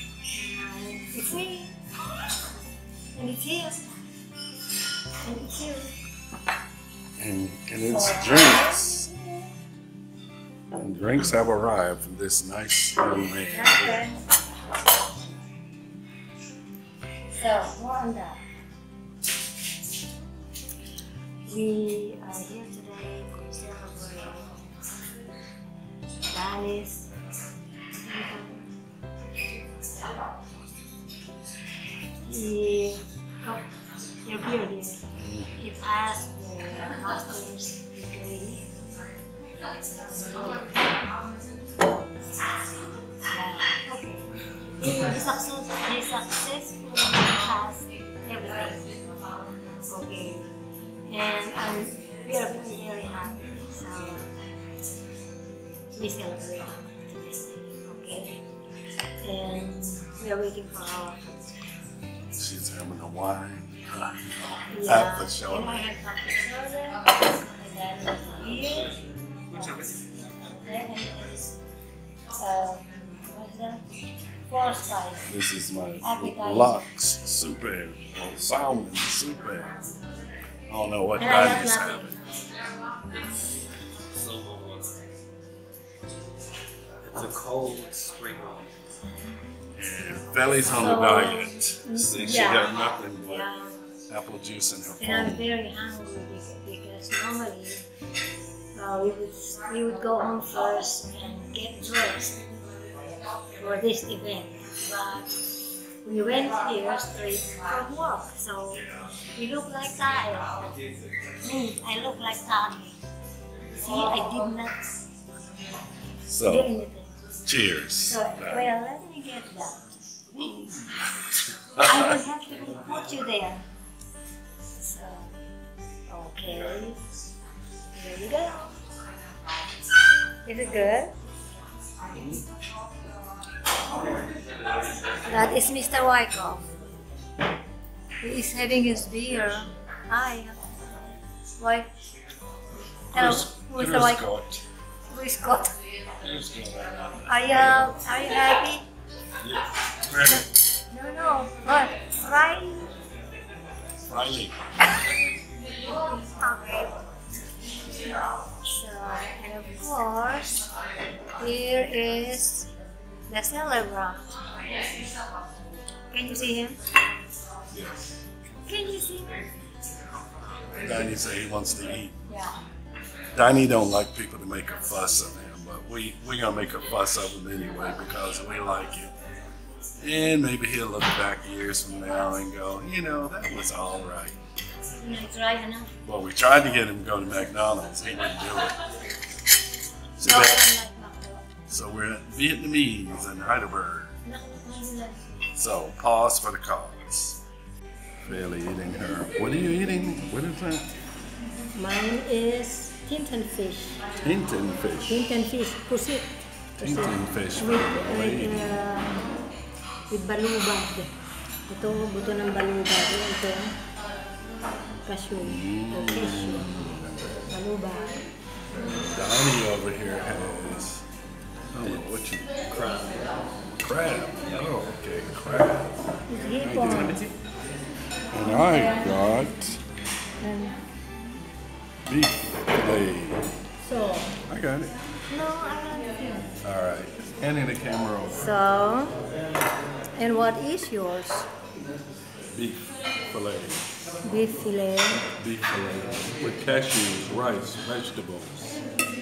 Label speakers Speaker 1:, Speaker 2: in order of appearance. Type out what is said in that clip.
Speaker 1: It's me. And it's you. And it's you.
Speaker 2: And, and it's drinks. And drinks have arrived from this nice young man.
Speaker 1: Okay. So, on. We are here today to celebrate Dallas. Success, successfully passed everything. Okay. And um, we are very, very happy. So we celebrate today. Okay. And we are waiting for our
Speaker 2: She's having a wine. Uh,
Speaker 1: yeah.
Speaker 2: Apple
Speaker 1: And
Speaker 2: shoulder.
Speaker 1: I have apple soda. And then
Speaker 2: This is my
Speaker 1: Appetizer.
Speaker 2: Lux Super or Salmon Super. I don't know what
Speaker 1: And I
Speaker 2: that is having.
Speaker 3: It's a cold spring roll.
Speaker 2: And Belly's on the
Speaker 1: So,
Speaker 2: diet. See, she
Speaker 1: yeah.
Speaker 2: got nothing but
Speaker 1: Yeah.
Speaker 2: apple juice in her
Speaker 1: And I'm very hungry because, because normally uh, we would we would go home first and get dressed for this event, but we went here straight from work, so we look like tired. Me, I look like tired. See, I did not do anything.
Speaker 2: cheers.
Speaker 1: So, well, let me get that. I will have to put you there. So, okay. Here you go. Is it good? Mm-hmm. That is Mr. Wyckoff. He is having his beer. Hi. Why? Hello,
Speaker 2: Chris-
Speaker 1: Mr.
Speaker 2: Chris
Speaker 1: Wyckoff.
Speaker 2: Scott.
Speaker 1: Who is Scott? Are you, are you happy?
Speaker 2: Ready?
Speaker 1: No, no. What? Right?
Speaker 2: Riley.
Speaker 1: Okay. So, and of course, here is the celebrant. Can you see him?
Speaker 2: Yes.
Speaker 1: Can you see him?
Speaker 2: Danny said he wants to eat.
Speaker 1: Yeah.
Speaker 2: Danny don't like people to make a fuss of him, but we we gonna make a fuss of him anyway because we like him. And maybe he'll look back years from now and go, you know, that was all right.
Speaker 1: You know, try enough.
Speaker 2: Well, we tried to get him to go to McDonald's. He wouldn't do it. That- so we're at Vietnamese in Heidelberg. So pause for the cause. Fairly eating her. What are you eating? What is that?
Speaker 1: Mine is Tintin fish.
Speaker 2: Tintin fish.
Speaker 1: Tintin fish. Pusit.
Speaker 2: Tintin fish
Speaker 1: With,
Speaker 2: the
Speaker 1: with, uh, with balubag. Ito, buto ng balubag. Ito, cashew. O cashew. Balubag.
Speaker 2: Donnie over here has. I don't know what you.
Speaker 3: Crab.
Speaker 2: Crab. Oh, okay, crab. And I got beef fillet.
Speaker 1: so,
Speaker 2: I got it.
Speaker 1: no, I don't think.
Speaker 2: All right. Handing the camera over.
Speaker 1: So, and what is yours?
Speaker 2: Beef fillet.
Speaker 1: Beef fillet.
Speaker 2: Beef fillet with cashews, rice, vegetables.